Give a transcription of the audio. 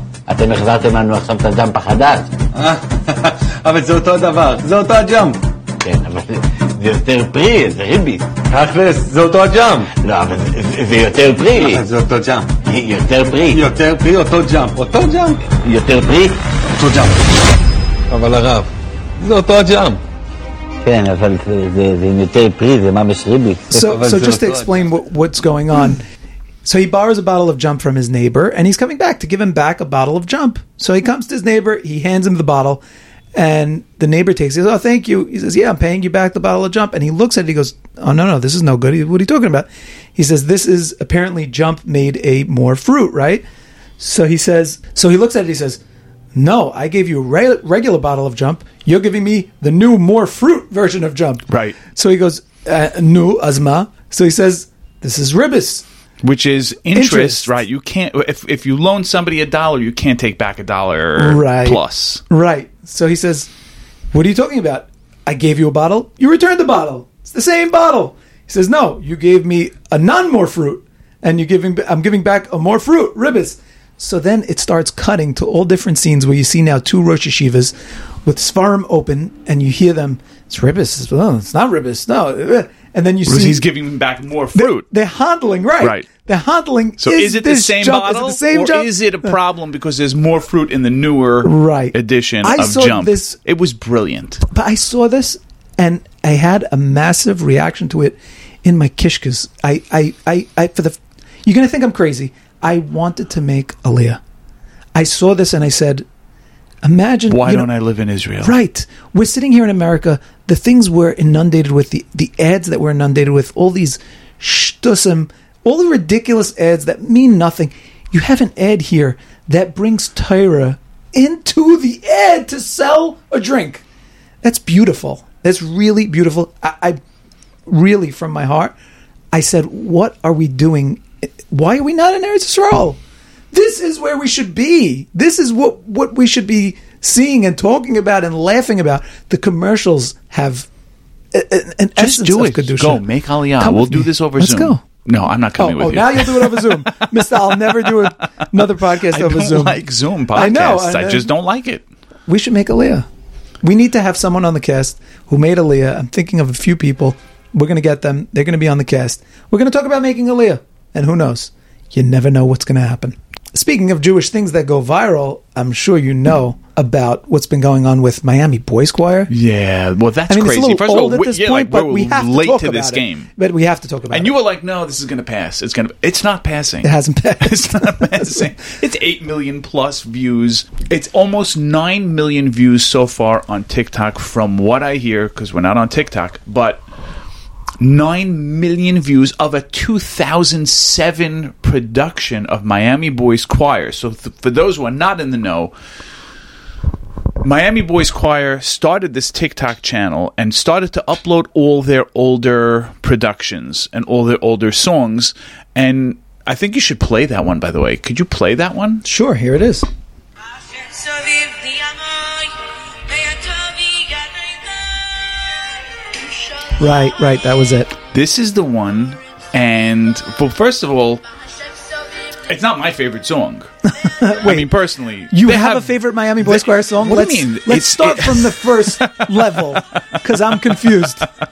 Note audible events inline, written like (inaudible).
אתם החזרתם לנו עכשיו את הדמפ החדש. אה, אבל זה אותו הדבר, זה אותו הג'אם. כן, אבל זה יותר פרי, זה ריביס. תכלס, זה אותו הג'אם. לא, אבל זה- זה- זה יותר פרי. לא, זה אותו ג'אם. יותר פרי. יותר פרי, אותו ג'אם. אותו ג'אם? יותר פרי? אותו ג'אם. אבל הרב, זה אותו הג'אם. כן, אבל זה- זה זה עם יותר פרי, זה ממש ריביס. So, Well, so it's just to not- explain what, what's going on. So he borrows a bottle of jump from his neighbor, and he's coming back to give him back a bottle of jump. So he comes to his neighbor, he hands him the bottle, and the neighbor takes it. He says, "Oh, thank you." He says, "Yeah, I'm paying you back the bottle of jump." And he looks at it. He goes, "Oh no, no, this is no good. What are you talking about?" He says, "This is apparently jump made a more fruit, right?" So he says, so he looks at it. He says, "No, I gave you a re- regular bottle of jump. You're giving me the new more fruit version of jump." Right. So he goes, uh, "Nu azma." So he says, "This is ribis." which is interest, Interest. right? You can't if if you loan somebody a dollar, you can't take back a dollar Right. plus. Right. So he says, What are you talking about? I gave you a bottle. You returned the bottle. It's the same bottle. He says, No, you gave me a non more fruit, and you're giving, I'm giving back a more fruit, ribbis. So then it starts cutting to all different scenes where you see now two Rosh Hashivas with Svarim open, and you hear them, It's ribbis. It's, oh, it's not ribbis. No. eh." And then you Because see. he's giving back more fruit. they're handling, right? Right. They're handling. so is, it the this same jump- bottle? Is it the same or jump? is it a problem because there's more fruit in the newer Right. edition I of saw Jump? this- it was brilliant. But I saw this and I had a massive reaction to it in my kishkas. I, I, I, I for the you're gonna think I'm crazy. I wanted to make Aliyah. I saw this and I said, imagine Why you know- don't I live in Israel? Right. We're sitting here in America. The things we're inundated with, the, the ads that we're inundated with, all these shtusim, all the ridiculous ads that mean nothing. You have an ad here that brings Tyra into the ad to sell a drink. That's beautiful. That's really beautiful. I, I really, from my heart, I said, what are we doing? Why are we not in Eretz Yisrael? This is where we should be. This is what, what we should be seeing and talking about and laughing about. The commercials have a- a- an Just essence do of it. Kedusha. Go make Aliyah. Come we'll with do me. this over Let's Zoom. go. No, I'm not Oh, coming oh with you. now you'll do it over Zoom, (laughs) Mister. I'll never do a, another podcast I over don't Zoom. like Zoom podcasts. I know. I just don't like it. We should make Aaliyah. We need to have someone on the cast who made Aaliyah. I'm thinking of a few people. We're going to get them. They're going to be on the cast. We're going to talk about making Aaliyah. And who knows? You never know what's going to happen. Speaking of Jewish things that go viral, I'm sure you know about what's been going on with Miami Boys Choir. Yeah, well, that's I mean, crazy. it's a little First of all, old at we- this yeah, like, point, but we're we have late to talk this about game. It. But we have to talk about And it. you were like, "No, this is going to pass. It's going to. It's not passing. It hasn't passed. (laughs) it's not passing. It's eight million plus views. It's almost nine million views so far on TikTok, from what I hear, because we're not on TikTok. But nine million views of a 2007 production of Miami Boys Choir. So, th- for those who are not in the know, Miami Boys Choir started this TikTok channel and started to upload all their older productions and all their older songs. And I think you should play that one, by the way. Could you play that one? sure, here it is. Right, right. That was it. This is the one. And, well, first of all, it's not my favorite (laughs) song. I mean, personally, You they have, a favorite Miami Boys they- Choir song? What let's, do you mean? Let's It's- start it- from (laughs) the first level because I'm confused.